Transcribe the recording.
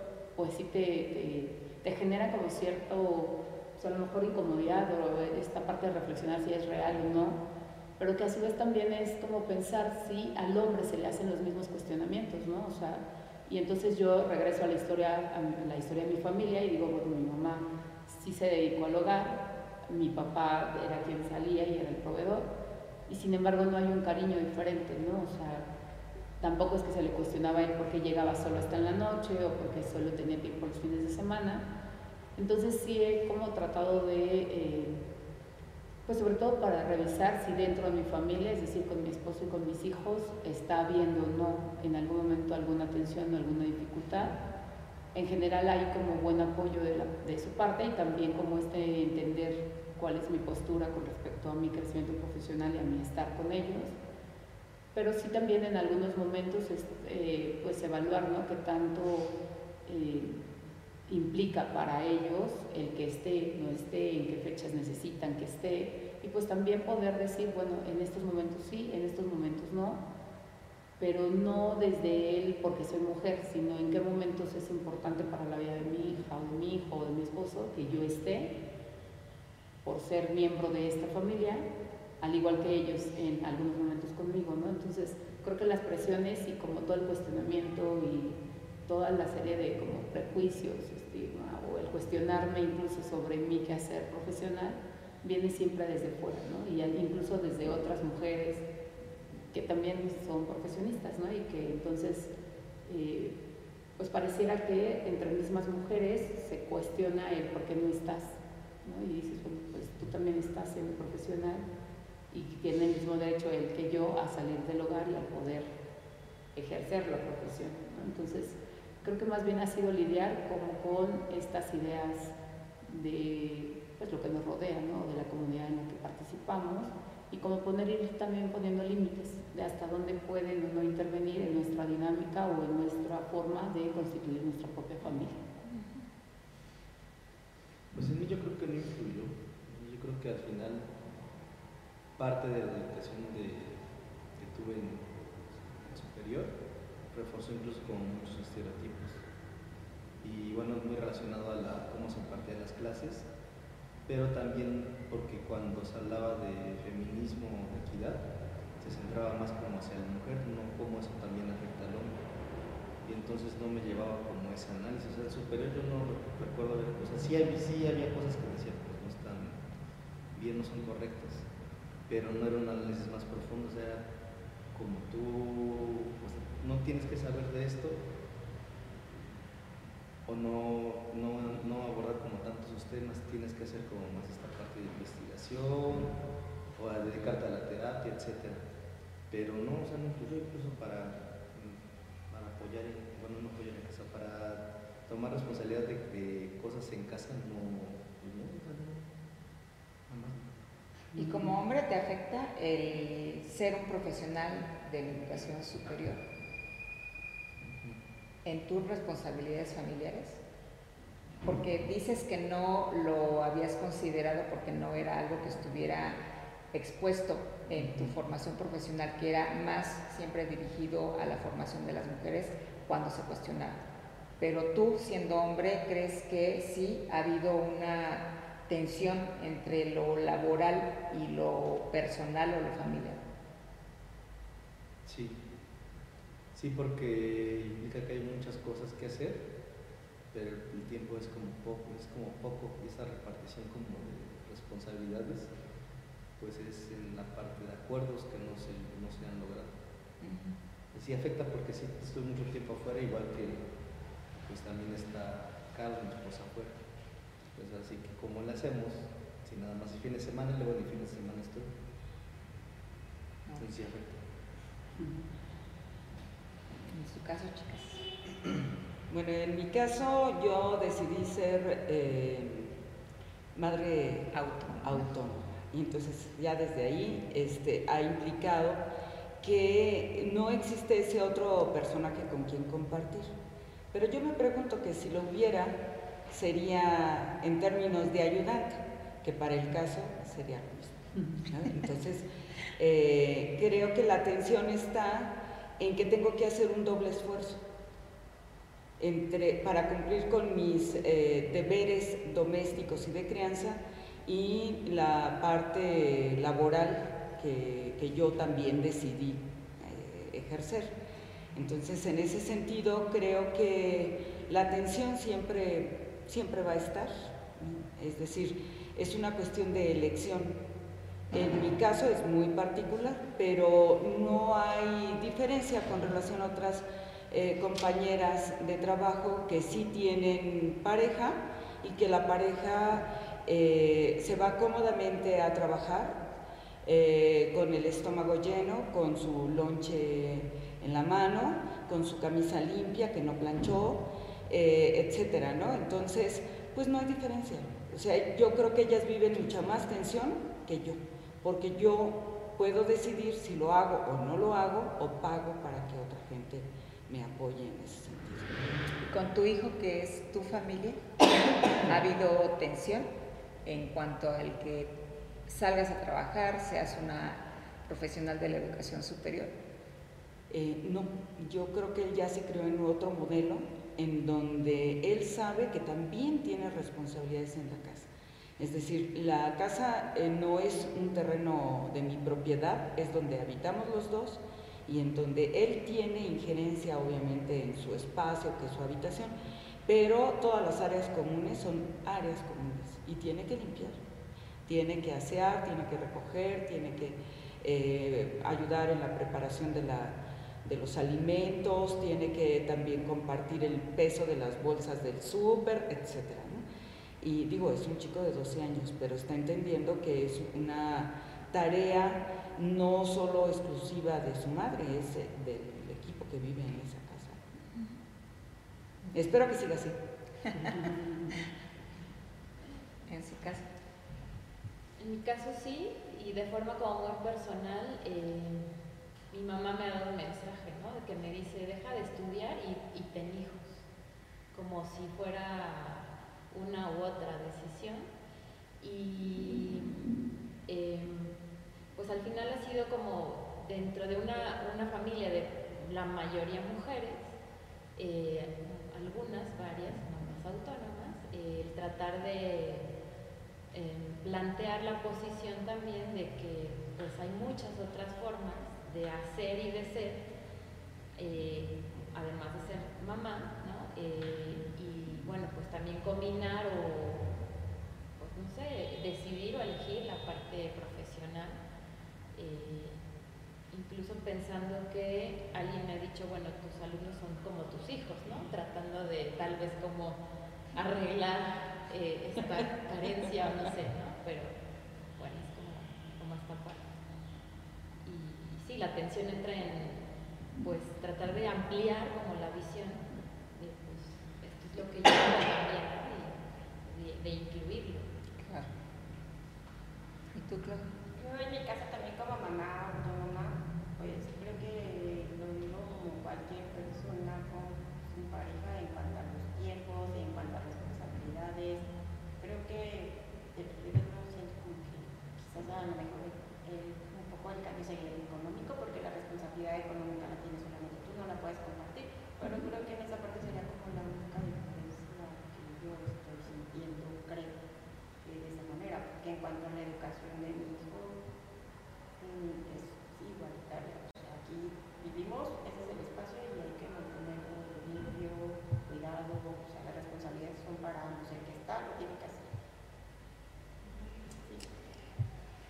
pues sí te, te, te genera como cierto, sea, a lo mejor incomodidad o esta parte de reflexionar si es real o no, pero que a su vez también es como pensar si al hombre se le hacen los mismos cuestionamientos, ¿no? O sea, y entonces yo regreso a la historia, a la historia de mi familia y digo, bueno, mi mamá sí se dedicó al hogar, mi papá era quien salía y era el proveedor, y sin embargo no hay un cariño diferente, ¿no? O sea, tampoco es que se le cuestionaba él por qué llegaba solo hasta en la noche o porque solo tenía tiempo los fines de semana. Entonces sí he como tratado de... Eh, Pues sobre todo para revisar si dentro de mi familia, es decir, con mi esposo y con mis hijos, está habiendo o no en algún momento alguna tensión o alguna dificultad. En general hay como buen apoyo de, de su parte y también como este entender cuál es mi postura con respecto a mi crecimiento profesional y a mi estar con ellos. Pero sí también en algunos momentos eh, pues evaluar ¿no? qué tanto eh, implica para ellos el que esté, no esté, en qué fechas necesitan que esté, y pues también poder decir, bueno, en estos momentos sí, en estos momentos no, pero no desde él porque soy mujer, sino en qué momentos es importante para la vida de mi hija o de mi hijo o de mi esposo que yo esté por ser miembro de esta familia, al igual que ellos en algunos momentos conmigo, ¿no? Entonces, creo que las presiones y como todo el cuestionamiento y toda la serie de como prejuicios, estigma, o el cuestionarme incluso sobre mi quehacer profesional, viene siempre desde fuera, ¿no? Y incluso desde otras mujeres que también son profesionistas, ¿no? Y que entonces, eh, pues pareciera que entre mismas mujeres se cuestiona el por qué no estás, ¿no? Y dices, bueno, pues tú también estás siendo profesional y tiene el mismo derecho él que yo a salir del hogar y a poder ejercer la profesión, ¿no? Entonces, creo que más bien ha sido lidiar como con estas ideas de pues, lo que nos rodea, ¿no? de la comunidad en la que participamos y como poner ir también poniendo límites de hasta dónde pueden o no intervenir en nuestra dinámica o en nuestra forma de constituir nuestra propia familia. Pues en mí yo creo que no influyó. Yo creo que al final parte de la educación que tuve en, en superior reforzó incluso con muchos estereotipos. Y bueno, muy relacionado a la, cómo se impartían las clases, pero también porque cuando se hablaba de feminismo o de equidad, se centraba más como hacia la mujer, no cómo eso también afecta al hombre. Y entonces no me llevaba como ese análisis. O sea, el superior yo no recuerdo cosas. Sí, sí había cosas que decían, pues no están bien, no son correctas, pero no era un análisis más profundo, o sea, como tú pues, no tienes que saber de esto o no, no, abordar como tantos esos temas, tienes que hacer como más esta parte de investigación o dedicarte a la terapia, etc. Pero no, o sea, no incluso para, para apoyar, bueno, no apoyar en casa, para tomar responsabilidad de, cosas en casa, no, pues no, ¿Y como hombre te afecta el ser un profesional de la educación superior? En tus responsabilidades familiares? Porque dices que no lo habías considerado porque no era algo que estuviera expuesto en tu formación profesional, que era más siempre dirigido a la formación de las mujeres cuando se cuestionaba. Pero tú, siendo hombre, ¿crees que sí ha habido una tensión entre lo laboral y lo personal o lo familiar? Sí, Sí, porque implica que hay muchas cosas que hacer, pero el tiempo es como poco, es como poco, y esa repartición como de responsabilidades, pues es en la parte de acuerdos que no se, no se han logrado. Sí afecta porque sí estoy mucho tiempo afuera, igual que pues también está Carlos, mi esposa afuera. Pues así que como le hacemos, si nada más el fin de semana, luego el fin de semana estoy. Entonces sí afecta caso, chicas? Bueno, en mi caso yo decidí ser eh, madre autónoma. Y entonces ya desde ahí este, ha implicado que no existe ese otro personaje con quien compartir. Pero yo me pregunto que si lo hubiera, sería en términos de ayudante, que para el caso sería lo mismo. Entonces, eh, creo que la atención está en que tengo que hacer un doble esfuerzo entre, para cumplir con mis eh, deberes domésticos y de crianza y la parte laboral que, que yo también decidí eh, ejercer. Entonces, en ese sentido, creo que la atención siempre, siempre va a estar, es decir, es una cuestión de elección en mi caso es muy particular, pero no hay diferencia con relación a otras eh, compañeras de trabajo que sí tienen pareja y que la pareja eh, se va cómodamente a trabajar eh, con el estómago lleno, con su lonche en la mano, con su camisa limpia que no planchó, etcétera, ¿no? Entonces, pues no hay diferencia. O sea, yo creo que ellas viven mucha más tensión que yo, porque yo puedo decidir si lo hago o no lo hago o pago para que otra gente me apoye en ese sentido. Con tu hijo, que es tu familia, ¿ha habido tensión en cuanto al que salgas a trabajar, seas una profesional de la educación superior? Eh, no, yo creo que él ya se creó en otro modelo en donde él sabe que también tiene responsabilidades en la casa. Es decir, la casa eh, no es un terreno de mi propiedad, es donde habitamos los dos y en donde él tiene injerencia obviamente en su espacio, que es su habitación, pero todas las áreas comunes son áreas comunes y tiene que limpiar, tiene que asear, tiene que recoger, tiene que eh, ayudar en la preparación de, los alimentos, tiene que también compartir el peso de las bolsas del súper, etc. Y digo, es un chico de 12 años, pero está entendiendo que es una tarea no solo exclusiva de su madre, es del equipo que vive en esa casa. Espero que siga así. en su caso. En mi caso sí, y de forma como muy personal, eh, mi mamá me ha dado un mensaje, ¿no? De que me dice, deja de estudiar y, y ten hijos, como si fuera una u otra decisión. Y eh, pues al final ha sido como dentro de una, una familia de la mayoría mujeres, eh, algunas, varias, mamás autónomas, eh, tratar de plantear la posición también de que pues hay muchas otras formas de hacer y de ser, además de ser mamá, ¿no? Y bueno, pues también combinar o, pues no sé, decidir o elegir la parte profesional eh, incluso pensando que alguien me ha dicho, bueno, tus alumnos son como tus hijos, ¿no? Tratando de tal vez como arreglar eh, esta carencia o no sé, ¿no? Pero bueno, es como, como esta parte. Y, sí, la atención entra en pues tratar de ampliar como la visión esto es lo que yo quiero también y de, de incluirlo. Claro. ¿Y tú, Claudia? Yo en mi casa también como mamá autónoma, pues creo que lo mismo como cualquier persona con su pareja en cuanto a los tiempos, en cuanto a responsabilidades. Creo que el primero siento como que quizás a lo mejor el, un poco el cambio sería el económico, porque la responsabilidad económica la tienes solamente tú, no la puedes compartir. Pero creo que en esa parte sería como la única diferencia que yo estoy sintiendo, creo, de esa manera, porque en cuanto a la educación de mi hijo, es igualitaria. O sea, aquí vivimos, ese es el espacio y hay que mantenerlo limpio, cuidado, o sea, las responsabilidades son para ambos, el que está lo tiene que hacer.